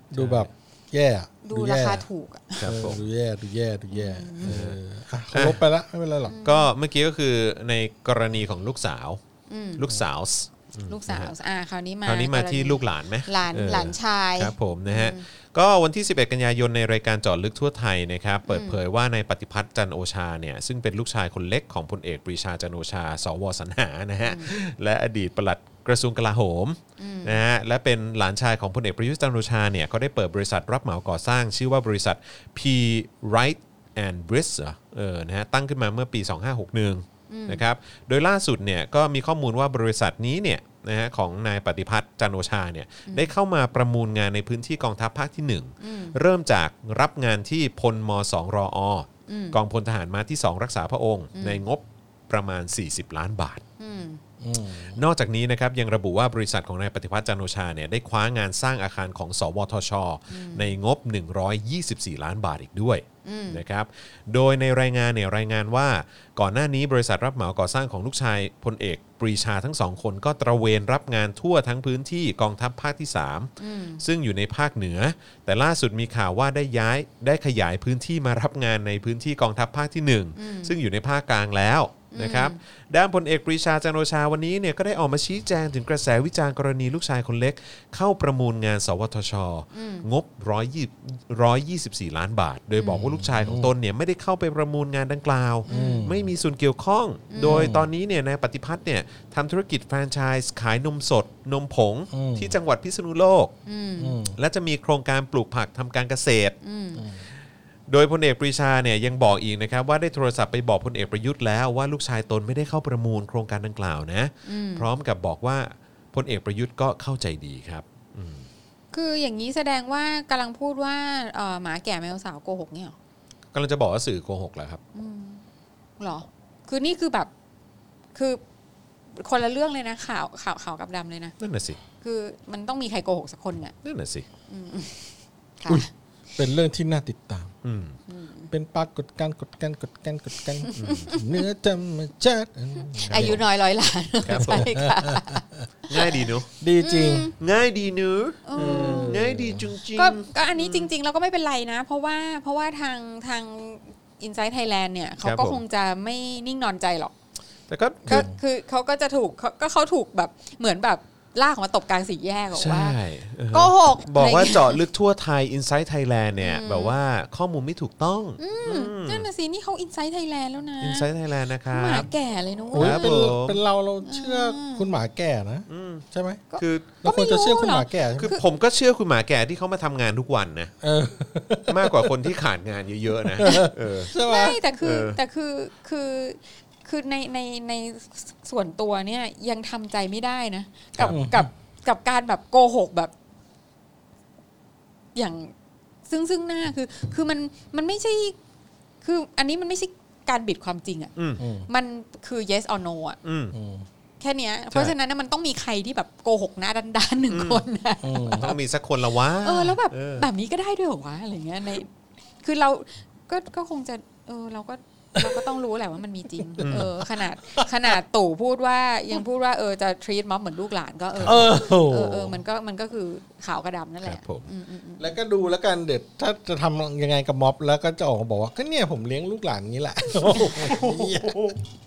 ดูแบบแย่อะ ดูราคา แย่ ถูกอะ ครับผม เออดูแย่ดูแย่ดูแย่เอออ่ะเขาลบไปละไม่เป็นไรหรอก ก็เมื่อกี้ก็คือในกรณีของลูกสาว อืม ลูกสาวส์อืม ลูกสาว นะฮะ อ่าคราวนี้มา คราวนี้มาก ณี ที่ลูกหลานไหม หลาน เออ หลานชาย ครับผมนะฮะ ก็วันที่ 11 กันยายนในรายการเจอดลึกทั่วไทยนะครับ เปิดเผยว่านายปฏิพัฒน์จันทร์โอชาเนี่ยซึ่งเป็นลูกชายคนเล็กของพลเอกปรีชาจันทร์โอชา สวสรรหานะฮะและอดีตปลัดกระทรวงกลาโหมนะฮะและเป็นหลานชายของพลเอกประยุทธ์จันทร์โอชาเนี่ยเขาได้เปิดบริษัทรับเหมาก่อสร้าง ชื่อว่าบริษัท P Wright and b r i s เออนะฮะตั้งขึ้นมาเมื่อปี 2561นะครับโดยล่าสุดเนี่ยก็มีข้อมูลว่าบริษัทนี้เนี่ยนะฮะของนายปฏิพัฒน์จันทร์โอชาเนี่ยได้เข้ามาประมูลงานในพื้นที่กองทัพภาคที่ 1 เริ่มจากรับงานที่พลม2รออกองพลทหารมาที่ 2 รักษาพระองค์ ในงบประมาณ 40 ล้านบาท อืม อืม นอกจากนี้นะครับยังระบุว่าบริษัทของนายปฏิพัฒน์จันทร์โอชาเนี่ยได้คว้างานสร้างอาคารของ สวทช ในงบ 124 ล้านบาทอีกด้วยนะครับโดยในรายงานเนี่ยรายงานว่าก่อนหน้านี้บริษัทรับเหมาก่อสร้างของลูกชายพลเอกปรีชาทั้งสองคนก็ตระเวนรับงานทั่วทั้งพื้นที่กองทัพภาคที่ 3 ซึ่งอยู่ในภาคเหนือ แต่ล่าสุดมีข่าวว่าได้ย้ายได้ขยายพื้นที่มารับงานในพื้นที่กองทัพภาคที่หนึ่งซึ่งอยู่ในภาคกลางแล้ว นะครับด้านพลเอกปรีชาจันทร์โอชาวันนี้เนี่ยก็ได้ออกมาชี้แจงถึงกระแสวิจารณ์กรณีลูกชายคนเล็ก เข้าประมูลงาน สวทช งบ124 ล้านบาท โดยบอกว่าลูกชายของตนเนี่ยไม่ได้เข้าไปประมูลงานดังกล่าว ไม่มีส่วนเกี่ยวข้อง โดยตอนนี้เนี่ยนายปฏิพัฒน์เนี่ยทำธุรกิจแฟรนไชส์ขายนมสด นมผงที่จังหวัดพิษณุโลก อืม อืม และจะมีโครงการปลูกผักทำการเกษตร อืม โดยพลเอกปรีชาเนี่ยยังบอกอีกนะครับว่าได้โทรศัพท์ไปบอกพลเอกประยุทธ์แล้วว่าลูกชายตนไม่ได้เข้าประมูลโครงการดังกล่าวนะ พร้อมกับบอกว่าพลเอกประยุทธ์ก็เข้าใจดีครับ คืออย่างนี้แสดงว่ากำลังพูดว่าเอ่อหมาแก่แมวสาวโกหกเนี่ยเหรอก ำลังจะบอกว่าสื่อโกหกแล้วครับ เหรอ คือนี่คือแบบ คือคนละเรื่องเลยนะข่าวข่าวข่าวกับดำเลยนะ นั่นน่ะสิ คือมันต้องมีใครโกหกสักคนเนี่ย นั่นน่ะสิ ค่ะ เป็นเรื่องที่น่าติดตาม อืม เป็นปรากฏการณ์กดกันกดกันกดกันเนื้อจำมาจัดอืม อายุน้อยร้อยล้าน ครับผม ใช่ค่ะ ง่ายดีเนอะ ดีจริง ง่ายดีเนอะ เออ ง่ายดีจริง ก็ก็อันนี้จริง ๆ เราก็ไม่เป็นไรนะ เพราะว่าเพราะว่าทางทางอินไซต์ไทยแลนด์เนี่ยเขาก็คงจะไม่นิ่งนอนใจหรอก ๆแต่ก็ ก็คือเขาก็จะถูกเขาก็เขาถูกแบบเหมือนแบบ ลากออกมาตบกลางสี่แยกบอกว่า ใช่เออ โกหก บอกว่า ะไรย่งเงี้ย เจาะลึกทั่วไทย Inside Thailand เนี่ยแบบว่าข้อมูลไม่ถูกต้อง นั่นน่ะสินี่เขาอินไซต์ไทยแลนด์แล้วนะ Inside Thailand นะครั หมา บ แก่เลยนุ้ โอ้ย ครับ เป็น ผม เป็นเราเราเชื่อคุณหมาแก่นะ อืม ใช่ไหม คือ เราควรจะเชื่อคุณหมาแก่ใช่ คือ ไหม ผมก็เชื่อคุณหมาแก่ที่เขามาทำงานทุกวันนะ เออ มากกว่าคนที่ขาดงานเยอะ ๆนะเออ ใช่ไหม ไม่แต่คือ เออ แต่คือคือคือในในในส่วนตัวเนี่ยยังทำใจไม่ได้นะ กับ คกัรับบกับการแบบโกหกแบบ อย่างซึ่งซึ่งหน้าคือ คือมันมันไม่ใช่ คืออันนี้มันไม่ใช่การบิดความจริงอะ อืม อืม มันคือ yes or no อะ อืม อืม แค่เนี้ย เพราะฉะนั้นนะมันต้องมีใครที่แบบโกหกหน้าด้านๆหนึ่งคนนะ อืม ต้องมีสักคนละวะ เออ แล้วแบบ เออ แบบนี้ก็ได้ด้วยเหรอวะอะไรเงี้ยใน คือเราก็ก็คงจะ เออ เราก็เราก็ต้องรู้แหละว่ามันมีจริง เออ ขนาดขนาดตู่พูดว่ายังพูดว่าเออจะทรีตม็อบเหมือนลูกหลานก็เออ เออโอ้โห เออเออมันก็มันก็คือขาวกระดำนั่นคแหรั ละ บผม อืมอืมอืม แล้วก็ดูแล้วกันเด็ดถ้าจะทำยังไงกับม็อบแล้วก็จะออกมาบอกว่าก็เนี่ยผมเลี้ยงลูกหลานอย่างนี้แหละโอ้โหเหี้ย